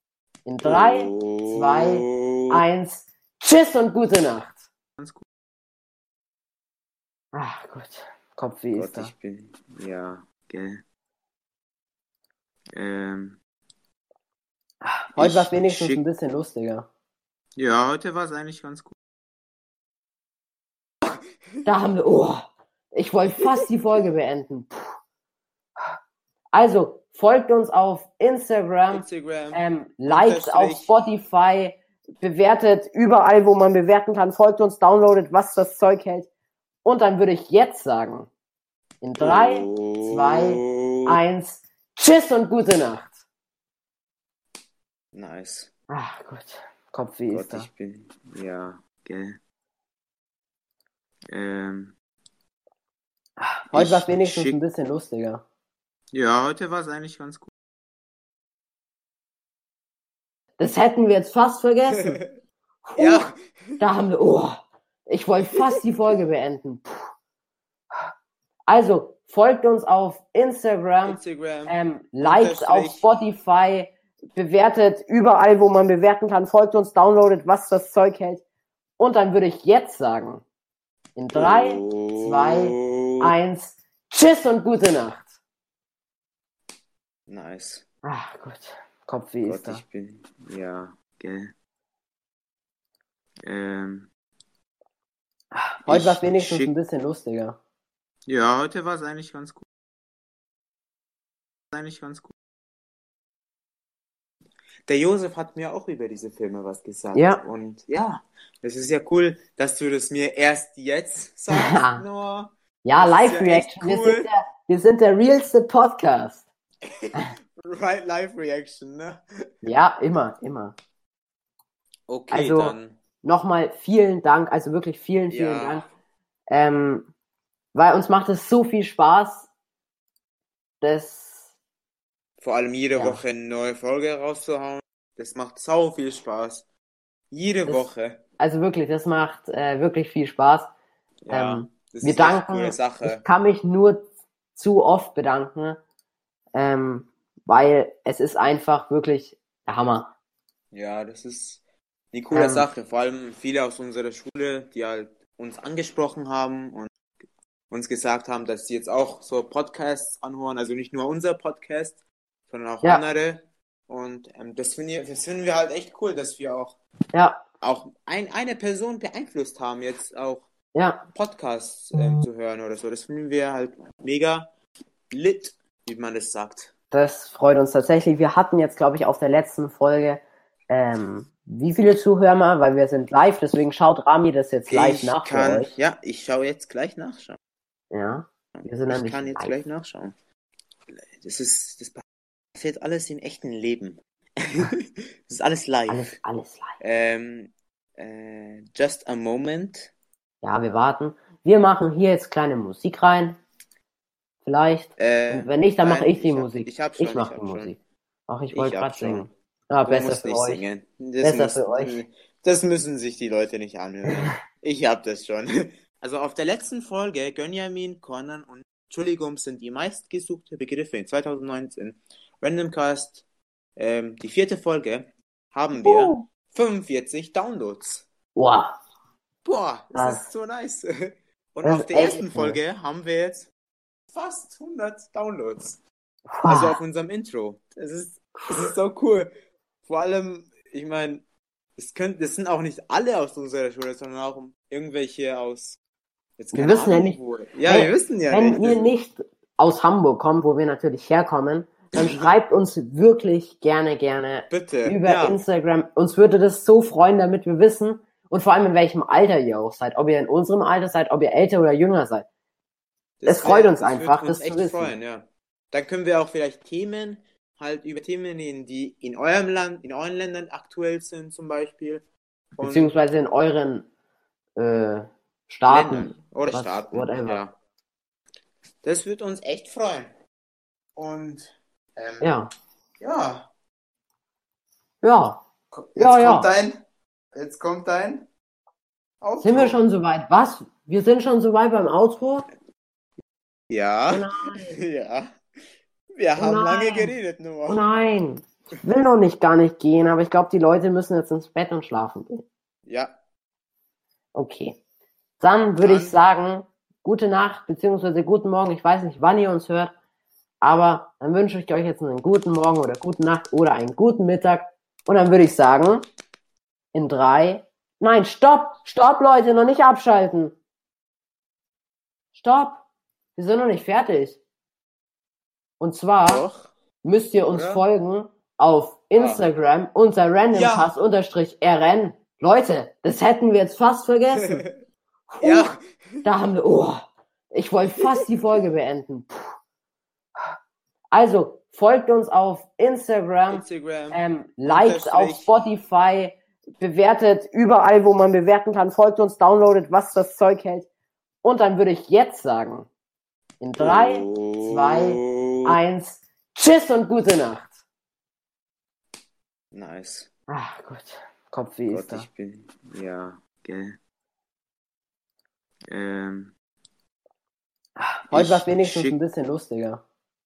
in drei, Oh. zwei, eins, tschüss und gute Nacht. Ganz gut. Ach gut, Kopfweh ist Gott, da. ich bin. Ja, gell. Ähm. Heute ich war es wenigstens schick- ein bisschen lustiger. Ja, heute war es eigentlich ganz gut. Da haben wir, oh, ich wollte fast die Folge beenden. Puh. Also, folgt uns auf Instagram, Instagram. ähm, liked auf Unterstrich. Spotify, bewertet überall, wo man bewerten kann, folgt uns, downloadet, was das Zeug hält. Und dann würde ich jetzt sagen, in drei, Oh. zwei, eins, tschüss und gute Nacht. Nice. Ach gut, Kopfweh ist Gott, da. ich bin. Ja, gell. Ähm. Heute war es ich wenigstens schick- ein bisschen lustiger. Ja, heute war es eigentlich ganz gut. Das hätten wir jetzt fast vergessen. Puh. ja. Da haben wir, oh, ich wollte fast die Folge beenden. Puh. Also, folgt uns auf Instagram, Instagram. ähm, liked Unterstrich. auf Spotify, bewertet überall, wo man bewerten kann, folgt uns, downloadet, was das Zeug hält. Und dann würde ich jetzt sagen, in drei, Oh, zwei, eins, tschüss und gute Nacht. Nice. Ach gut, Kopfweh ist Gott, da. ich bin. Ja, gell. Ähm. Heute war es ich wenigstens schick- ein bisschen lustiger. Ja, heute war es eigentlich ganz gut. Eigentlich ganz gut. Der Josef hat mir auch über diese Filme was gesagt. Ja. Und ja, es ist ja cool, dass du das mir erst jetzt sagst, Noah. Ja, Das ist ja Live-Reaction, echt wir, sind cool. der- wir sind der realste Podcast. Right Live Reaction, ne? Ja, immer, immer. Okay, Also, dann. nochmal vielen Dank, also wirklich vielen, vielen Ja. Dank. Ähm, weil uns macht es so viel Spaß, das, Vor allem jede ja. Woche eine neue Folge rauszuhauen. Das macht sau viel Spaß. Jede Das- Woche. also wirklich, das macht äh, wirklich viel Spaß. Ja, ähm, das wir ist echt eine danken- coole Ich Sache. kann mich nur zu oft bedanken, ähm, weil es ist einfach wirklich der Hammer. Ja, das ist eine coole Ähm. Sache. Vor allem viele aus unserer Schule, die halt uns angesprochen haben und uns gesagt haben, dass sie jetzt auch so Podcasts anhören. Also nicht nur unser Podcast, sondern auch Ja. andere. Und ähm, das finden wir, das finden wir halt echt cool, dass wir auch, Ja, auch ein, eine Person beeinflusst haben, jetzt auch ja, Podcasts ähm, zu hören oder so. Das finden wir halt mega lit, wie man das sagt. das freut uns tatsächlich. Wir hatten jetzt, glaube ich, auf der letzten Folge, ähm, wie viele Zuhörer, mal? weil wir sind live, deswegen schaut Rami das jetzt live Ich nach für kann, euch. ja, ich schaue jetzt gleich nachschauen. Ja. Wir sind ich nämlich kann jetzt live. gleich nachschauen. Das ist, das passiert alles im echten Leben. das ist alles live. Alles, alles live. Ähm, äh, just a moment. Ja, wir warten. Wir machen hier jetzt kleine Musik rein. Vielleicht. Äh, Und wenn nicht, dann nein, mache ich die ich hab- Musik. ich hab schon, ich mache die ich hab schon. Musik. Ach, ich Ich wollte hab gerade schon. singen. Ja, du besser musst für nicht euch. singen. Das Besser müssen, für euch. Das müssen sich die Leute nicht anhören. ich hab das schon. Also auf der letzten Folge, Gönjamin, Conan und Entschuldigung sind die meistgesuchte Begriffe in 2019. Randomcast, ähm, die vierte Folge, haben wir. 45 Downloads. Uh, Wow. Boah, das Krass. ist so nice. Und Ah. Das auf ist der echt ersten cool. Folge haben wir jetzt fast 100 Downloads. Also Also, auf unserem Intro. Das ist, das ist so cool. Vor allem, ich meine, es können, das sind auch nicht alle aus unserer Schule, sondern auch irgendwelche aus. Jetzt Wir keine wissen ja Ahnung nicht- wo. Ja, Hey, wir wissen ja wenn nicht. ihr Das- nicht aus Hamburg kommt, wo wir natürlich herkommen, dann schreibt uns wirklich gerne, gerne Bitte. über ja. Instagram. Uns würde das so freuen, damit wir wissen und vor allem in welchem Alter ihr auch seid. Ob ihr in unserem Alter seid, ob ihr älter oder jünger seid. Es freut uns das würde einfach, das uns zu echt wissen. freuen, ja. Dann können wir auch vielleicht Themen, halt über Themen reden, die in eurem Land, in euren Ländern aktuell sind zum Beispiel. Und Beziehungsweise in euren äh, Staaten. Ländern oder was- Staaten. whatever. Ja. Das würde uns echt freuen. Und ähm, ja. Ja. Ja. Jetzt Ja, ja. kommt dein. Jetzt kommt dein. Outro. Sind wir schon soweit? Was? Wir sind schon soweit beim Outro? Ja. Oh nein. Ja. Wir Oh haben lange nein. geredet, nur. Oh nein. Ich will noch nicht gar nicht gehen, aber ich glaube, die Leute müssen jetzt ins Bett und schlafen gehen. Ja. Okay. Dann würde Dann- ich sagen, gute Nacht beziehungsweise guten Morgen. Ich weiß nicht, wann ihr uns hört, aber dann wünsche ich euch jetzt einen guten Morgen oder guten Nacht oder einen guten Mittag. Und dann würde ich sagen, in drei. Nein, stopp! Stopp, Leute, noch nicht abschalten! Stopp! Wir sind noch nicht fertig. Und zwar Doch. müsst ihr uns Oder? Ah. folgen auf Instagram unter randompass-rn. Leute, das hätten wir jetzt fast vergessen. Puh, ja. Da haben wir, oh, ich wollte fast die Folge beenden. Puh. Also, folgt uns auf Instagram, Instagram. ähm, liked Unterstrich. auf Spotify, bewertet überall, wo man bewerten kann, folgt uns, downloadet, was das Zeug hält. Und dann würde ich jetzt sagen, in drei, Oh, zwei, eins, tschüss und gute Nacht. Nice. Ach gut, Kopf wie Gott, ist da. ich bin. Ja, gell. Ähm, Heute war ich wenigstens schick- ein bisschen lustiger.